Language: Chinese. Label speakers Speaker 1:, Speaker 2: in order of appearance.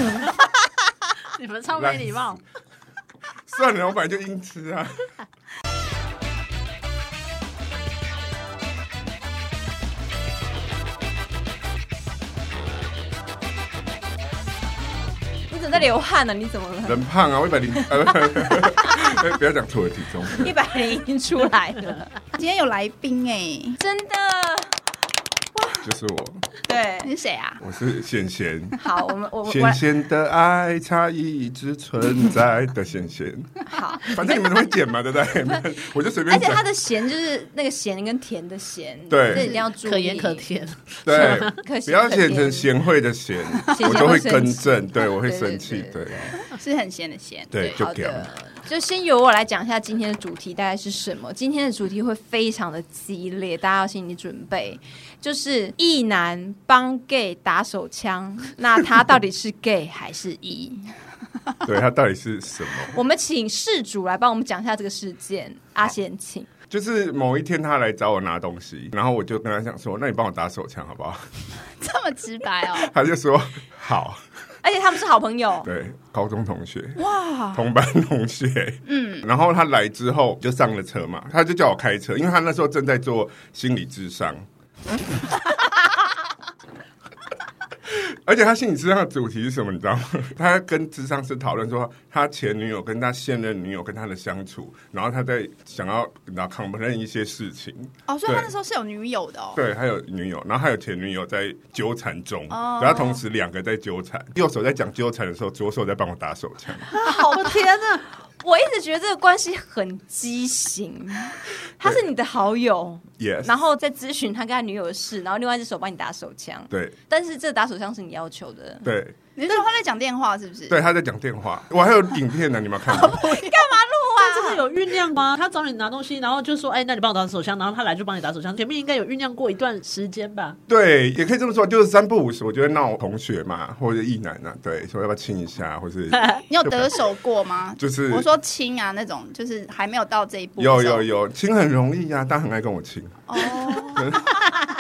Speaker 1: 你们超没礼貌。
Speaker 2: 算了，我本来就音痴啊。
Speaker 3: 你怎么在流汗呢？你怎么了？
Speaker 2: 人胖啊，我一百零，呃 不不不不要讲错了体重。
Speaker 3: 一百零已经出来了，
Speaker 4: 今天有来宾哎、
Speaker 3: 真的。
Speaker 2: 就是我，
Speaker 3: 对，
Speaker 4: 你是谁啊？
Speaker 2: 我是显贤，
Speaker 3: 好，我们我我
Speaker 2: 显贤的爱差异一直存在的显贤。
Speaker 3: 好，
Speaker 2: 反正你们都会剪嘛，对 不对？我就随
Speaker 3: 而
Speaker 2: 便
Speaker 3: 且它
Speaker 2: 讲。
Speaker 3: 的咸就是那个咸跟甜的咸，
Speaker 2: 对
Speaker 3: 这一定要注意。
Speaker 1: 可盐可，甜，
Speaker 2: 对，
Speaker 3: 可咸
Speaker 2: 不要
Speaker 3: 可
Speaker 2: 剪成
Speaker 3: 甜
Speaker 2: 贤惠的贤，
Speaker 3: 贤
Speaker 2: 我都
Speaker 3: 会
Speaker 2: 会
Speaker 3: 生
Speaker 2: 更
Speaker 3: 气
Speaker 2: 正，对我会
Speaker 3: 对
Speaker 2: 生
Speaker 3: 对
Speaker 2: 气，
Speaker 3: 对
Speaker 2: 对
Speaker 4: 是很咸的咸。
Speaker 2: 对，就
Speaker 3: 好
Speaker 2: 这样。
Speaker 3: 的，就先由我来讲一下今天的主题大概是什么。今天的主题会非常的激烈，大家要心理准备，就是一男帮 gay 打手枪，那他到底是 gay 还是 e？
Speaker 2: 对他到底是什么？
Speaker 3: 我们请事主来帮我们讲一下这个事件。阿贤，请。
Speaker 2: 就是某一天他来找我拿东西，然后我就跟他讲说：“那你帮我打手枪好不 好
Speaker 4: 这么直白 哦？”
Speaker 2: 他就说：“好。
Speaker 3: 而且他们是好朋” 友，
Speaker 2: 对，高中同学，
Speaker 3: 哇，
Speaker 2: 同班同学。嗯，然后他来之后就上了车嘛，他就叫我开车，因为他那时候正在做心理智商。 而且他心理智商的主题是什么？你知道吗？ 他跟智商师讨论说，他前女友跟他现任女友跟他的相处，然后他在想要然后 complain 一些事情，
Speaker 4: 哦，所以他
Speaker 2: 对
Speaker 4: 那时候是有女友的哦。
Speaker 2: 对，还有女友，然后还有前女友在纠缠中，
Speaker 4: 哦
Speaker 2: 然后同时两个在纠缠，右手在讲纠缠的时候，左手在帮我打手枪。
Speaker 3: 好天呐！我一直觉得这个关系很畸形，他是你的好友，
Speaker 2: Yes，
Speaker 3: 然后再咨询他跟他女友的事，然后另外一只手帮你打手枪，
Speaker 2: 对
Speaker 3: 但是这打手枪是你要求的，
Speaker 2: 对，
Speaker 4: 你是说他在讲电话是不是？
Speaker 2: 对，他在讲电话，我还有影片呢，你们要看 吗？
Speaker 1: 这真的有酝酿吗？他找你拿东西，然后就说：“哎，那你帮我打手枪。”然后他来就帮你打手枪，前面应该有酝酿过一段时间吧？
Speaker 2: 对，也可以这么说，就是三不五时，我就会闹同学嘛，或者异男啊，对，说要不要亲一下，或是
Speaker 4: 你有得手过吗？
Speaker 2: 就是
Speaker 4: 我说亲啊那种，就是还没有到这一步。
Speaker 2: 有有。有亲很容易啊，大家很爱跟我亲，
Speaker 4: 哦，